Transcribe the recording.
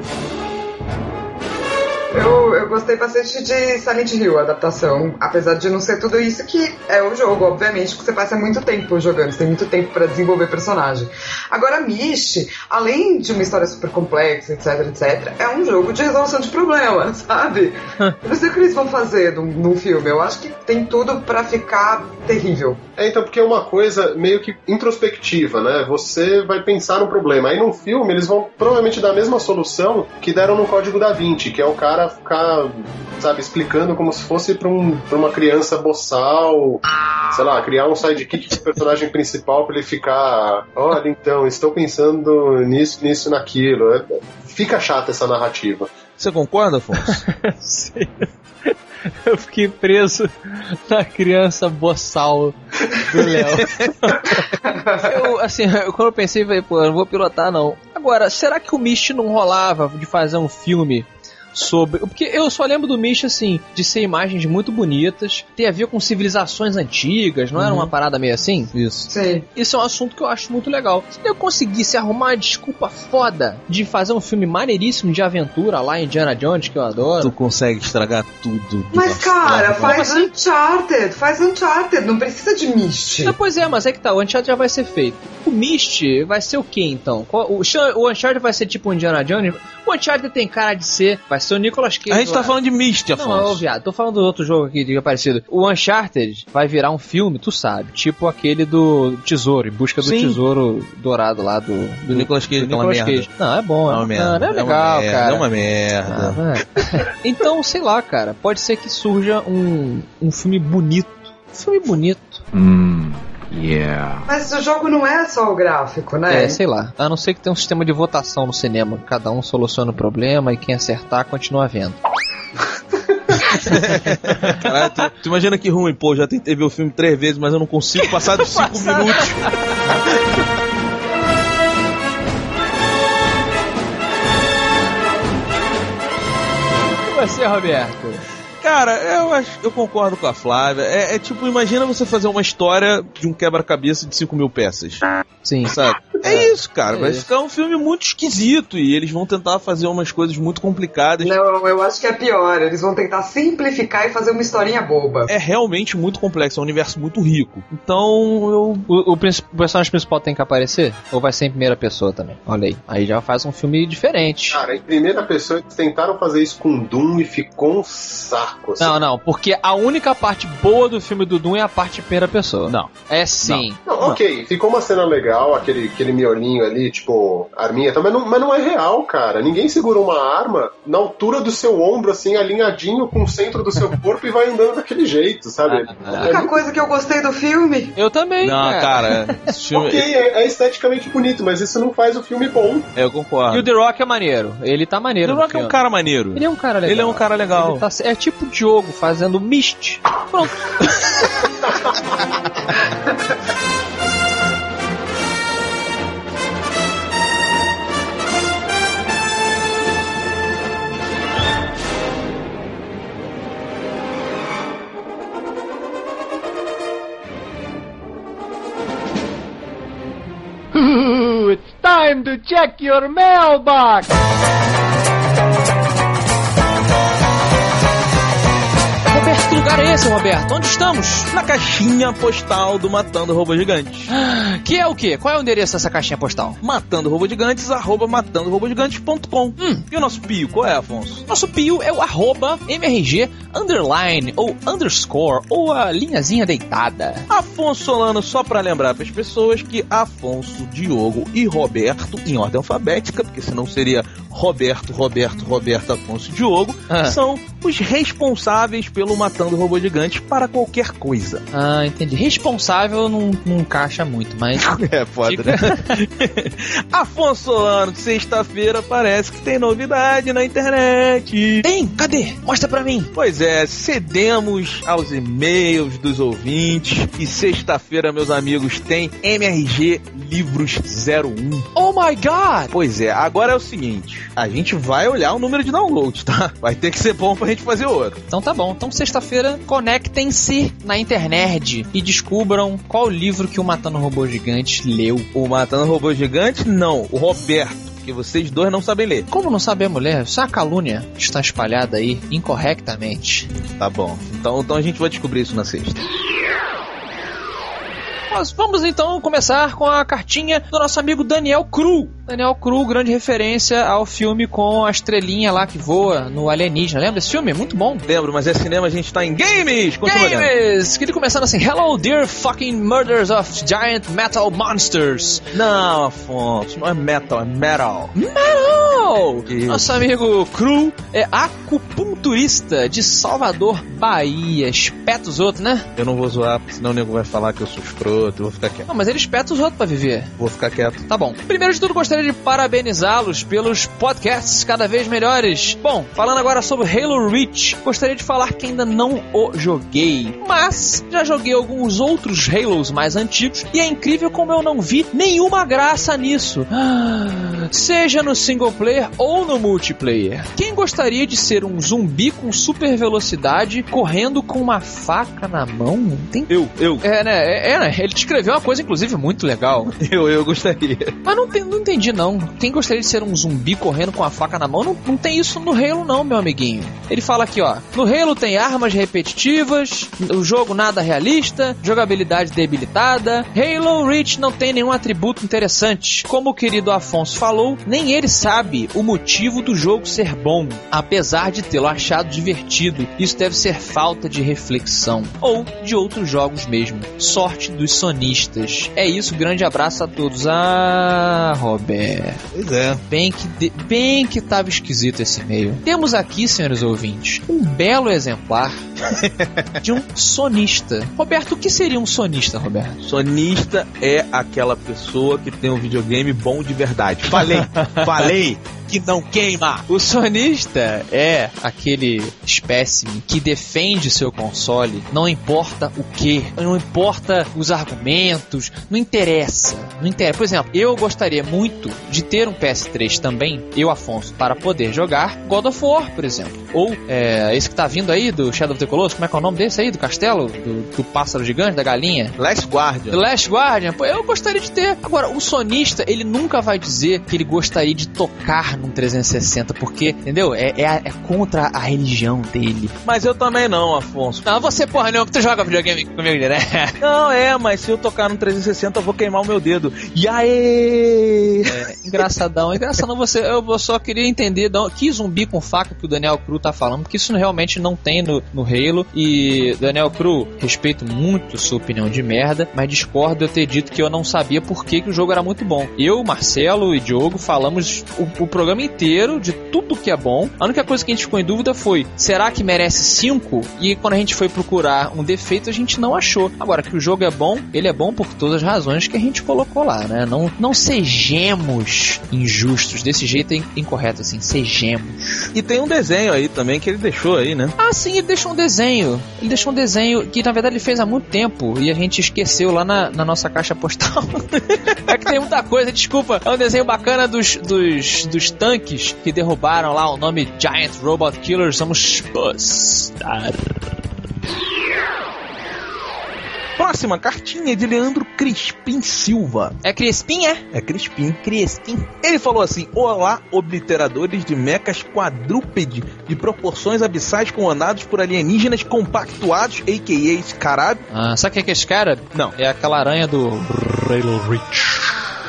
Eu, eu gostei bastante de Silent Hill, a adaptação. Apesar de não ser tudo isso que é o jogo, obviamente, porque você passa muito tempo jogando, você tem muito tempo pra desenvolver personagem. Agora, Myst, além de uma história super complexa, etc, etc, é um jogo de resolução de problemas, sabe? Eu não sei o que eles vão fazer num, num filme. Eu acho que tem tudo pra ficar terrível. É, então, porque é uma coisa meio que introspectiva, né? Você vai pensar no problema. Aí num filme eles vão provavelmente dar a mesma solução que deram no Código da Vinci, que é o cara ficar, sabe, explicando como se fosse pra, um, pra uma criança boçal, sei lá, criar um sidekick pro personagem principal pra ele ficar, olha, então, estou pensando nisso, nisso, naquilo. É- Fica chata essa narrativa. Você concorda, Afonso? Sim. Eu fiquei preso na criança boçal do Léo. eu, assim, eu- quando eu pensei, falei, pô, eu não vou pilotar não. Agora, será que o Mist não rolava de fazer um filme sobre. Porque eu só lembro do Mist, assim, de ser imagens muito bonitas, ter a ver com civilizações antigas, não era uma parada meio assim? Isso. Sim. Isso é um assunto que eu acho muito legal. Se eu conseguisse arrumar uma desculpa foda de fazer um filme maneiríssimo de aventura lá em Indiana Jones, que eu adoro. Tu consegue estragar tudo. de Mas, uma cara, forma. faz Uncharted, faz Uncharted, assim? não precisa de Myst. Ah, pois é, mas é que tá, o Uncharted já vai ser feito. O Mist vai ser o que então? Qual- O, Shan- o Uncharted vai ser tipo o Indiana Jones? O Uncharted tem cara de ser, vai ser o Nicolas Cage. A gente tá lá. falando de Mist, Afonso. Não, ô, viado, tô falando do outro jogo aqui, diga parecido. O Uncharted vai virar um filme, tu sabe, tipo aquele do Tesouro, em busca do Sim. tesouro dourado lá do, Do Nicolas Cage, do que é uma Nicolas merda. Cage. Não, é bom, É uma é, merda. bacana, é legal, uma merda, cara. É uma merda. Ah, é. então, sei lá, cara, pode ser que surja um, um filme bonito. Um filme bonito. Mmm, yeah. Mas o jogo não é só o gráfico, né? É, sei lá. A não ser que tenha um sistema de votação no cinema. Cada um soluciona o problema e quem acertar continua vendo. Caralho, tu, tu imagina que ruim, pô, já tentei ver o filme três vezes, mas eu não consigo passar dos cinco minutos. E você, Roberto? Cara, eu acho, eu concordo com a Flávia. É, é tipo, imagina você fazer uma história de um quebra-cabeça de 5 mil peças. Sim. Sabe? É isso, cara. É Vai isso. ficar um filme muito esquisito e eles vão tentar fazer umas coisas muito complicadas. Não, eu acho que é pior. Eles vão tentar simplificar e fazer uma historinha boba. É realmente muito complexo, é um universo muito rico. Então, eu O, o princi- o personagem principal tem que aparecer? Ou vai ser em primeira pessoa também? Olha aí. Aí já faz um filme diferente. Ah, Cara, em primeira pessoa eles tentaram fazer isso com Doom e ficou um saco. assim. Não, não, porque a única parte boa do filme do Doom é a parte de primeira pessoa. Não. É sim. Não, ok, ficou uma cena legal, aquele, aquele miolinho ali, tipo, arminha e tal, mas não, mas não é real, cara. Ninguém segura uma arma na altura do seu ombro, assim, alinhadinho com o centro do seu corpo e vai andando daquele jeito, sabe? A única coisa que eu gostei do filme. Eu também, Não, cara, esse filme. Ok, é, é esteticamente bonito, mas isso não faz o filme bom. é, eu E o concordo. The Rock é maneiro. Ele tá O maneiro. The no Rock é um filme. cara maneiro. Ele é um cara legal. Ele é um cara legal. Ele tá- é tipo Diogo fazendo mist. Pronto. it's time to check your mailbox. Roberto, que lugar é esse, Roberto? Onde estamos? Na caixinha postal do Matando Robô Gigante. Que é o quê? Qual é o endereço dessa caixinha postal? Matando Robô Gigantes, arroba matandorobogigantes.com. Hum, e o nosso pio, qual é, Afonso? Nosso pio é o arroba MRG underline ou underscore ou a linhazinha deitada. Afonso Solano, só pra lembrar pras pessoas que Afonso, Diogo e Roberto, em ordem alfabética, porque senão seria Roberto, Roberto, Roberto, Afonso e Diogo, Ah. são os responsáveis pelo Matando testando o robô gigante para qualquer coisa. Ah, entendi. Responsável não, não encaixa muito, mas. É foda, né? Afonso Solano, sexta-feira parece que tem novidade na internet. Tem? Cadê? Mostra pra mim. Pois é, cedemos aos e-mails dos ouvintes e sexta-feira, meus amigos, tem MRG Livros 01. Oh my god! Pois é, agora é o seguinte, a gente vai olhar o número de downloads, tá? Vai ter que ser bom pra gente fazer outro. Então tá bom. Então sexta-feira, conectem-se na internet e descubram qual livro que o Matando Robô Gigante leu. O Matando um Robô Gigante, não, o Roberto. Porque vocês dois não sabem ler. Como não saber, mulher? Isso é uma calúnia que está espalhada aí incorrectamente. Tá bom. Então, então a gente vai descobrir isso na sexta. Nós vamos então começar com a cartinha do nosso amigo Daniel Cru. Daniel Cru, grande referência ao filme com a estrelinha lá que voa no Alienígena. Lembra esse filme? Muito bom. Lembro, mas é cinema, a gente tá em games! Continua Leandro. Games! Queria começando assim: Hello, dear fucking murders of giant metal monsters. Não, Afonso, não é metal, é metal. Metal! Isso. Nosso amigo Cru é acupunturista de Salvador, Bahia. Espeta os outros, né? Eu não vou zoar, porque senão o nego vai falar que eu sou escroto, eu vou ficar quieto. Não, mas ele espeta os outros pra viver. Vou ficar quieto. Tá bom. Primeiro de tudo, gostaria de parabenizá-los pelos podcasts cada vez melhores. Bom, falando agora sobre Halo Reach, gostaria de falar que ainda não o joguei, mas já joguei alguns outros Halos mais antigos e é incrível como eu não vi nenhuma graça nisso. Seja no single player ou no multiplayer. Quem gostaria de ser um zumbi com super velocidade correndo com uma faca na mão? Tem... Eu, eu, É, né? É, é, né? Ele descreveu uma coisa, inclusive, muito legal. eu, eu gostaria. Mas não, tem- não entendi, não. Quem gostaria de ser um zumbi correndo com a faca na mão, não, não tem isso no Halo, não, meu amiguinho. Ele fala aqui, ó. No Halo tem armas repetitivas, o jogo nada realista, jogabilidade debilitada. Halo Reach não tem nenhum atributo interessante. Como o querido Afonso falou, nem ele sabe o motivo do jogo ser bom, apesar de tê-lo achado divertido. Isso deve ser falta de reflexão. Ou de outros jogos mesmo. Sorte dos sonistas. É isso, grande abraço a todos. Ah, Robert. Pois é. Bem que, de- bem que tava esquisito esse e-mail. Temos aqui, senhores ouvintes, um belo exemplar de um sonista. Roberto, o que seria um sonista, Roberto? Sonista é aquela pessoa que tem um videogame bom de verdade. Falei, falei que não queima. O sonista é aquele espécime que defende seu console, não importa o que, não importa os argumentos, não interessa, não interessa. Por exemplo, eu gostaria muito de ter um PS3 também, eu Afonso, para poder jogar God of War, por exemplo, ou é, esse que tá vindo aí do Shadow of the Colossus, como é que é o nome desse aí do castelo, do, do pássaro gigante, da galinha? Last The Guardian. Last Guardian, pô, eu gostaria de ter. Agora, o sonista, ele nunca vai dizer que ele gostaria de tocar num 360, porque, entendeu? É, é, a- é contra a religião dele. Mas eu também não, Afonso. Não, você, porra, não, que tu joga videogame comigo, né? Não, é, mas se eu tocar no 360 eu vou queimar o meu dedo. E aê! É, Engraçadão, engraçadão você. Eu vou- só queria entender da- que zumbi com faca que o Daniel Cru tá falando, porque isso realmente não tem no, no Halo. E, Daniel Cru, respeito muito sua opinião de merda, mas discordo de eu ter dito que eu não sabia por que, que o jogo era muito bom. Eu, Marcelo e Diogo falamos o, o programa inteiro de tudo que é bom. A única coisa que a gente ficou em dúvida foi: será que merece 5? E quando a gente foi procurar um defeito, a gente não achou. Agora, que o jogo é bom, ele é bom por todas as razões que a gente colocou lá, né? Não, não sejamos injustos desse jeito é in- incorreto, assim. Sejamos. E tem um desenho aí também que ele deixou aí, né? Ah, sim, ele deixou um desenho. Ele deixou um desenho que, na verdade, ele fez há muito tempo e a gente esqueceu lá na, na nossa caixa postal. é que tem muita coisa, desculpa. É um desenho bacana dos, dos, dos tanques que derrubaram lá o nome Giant Robot Killer. Somos Bustar. Próxima cartinha é de Leandro Crispim Silva. É Crespim, é? É Crispim. Crespim. Ele falou assim: Olá, obliteradores de mecas quadrúpede de proporções abissais comandados por alienígenas compactuados, a.k.a. Scarab. É Ah, sabe o que é que é esse cara? Não. É aquela aranha do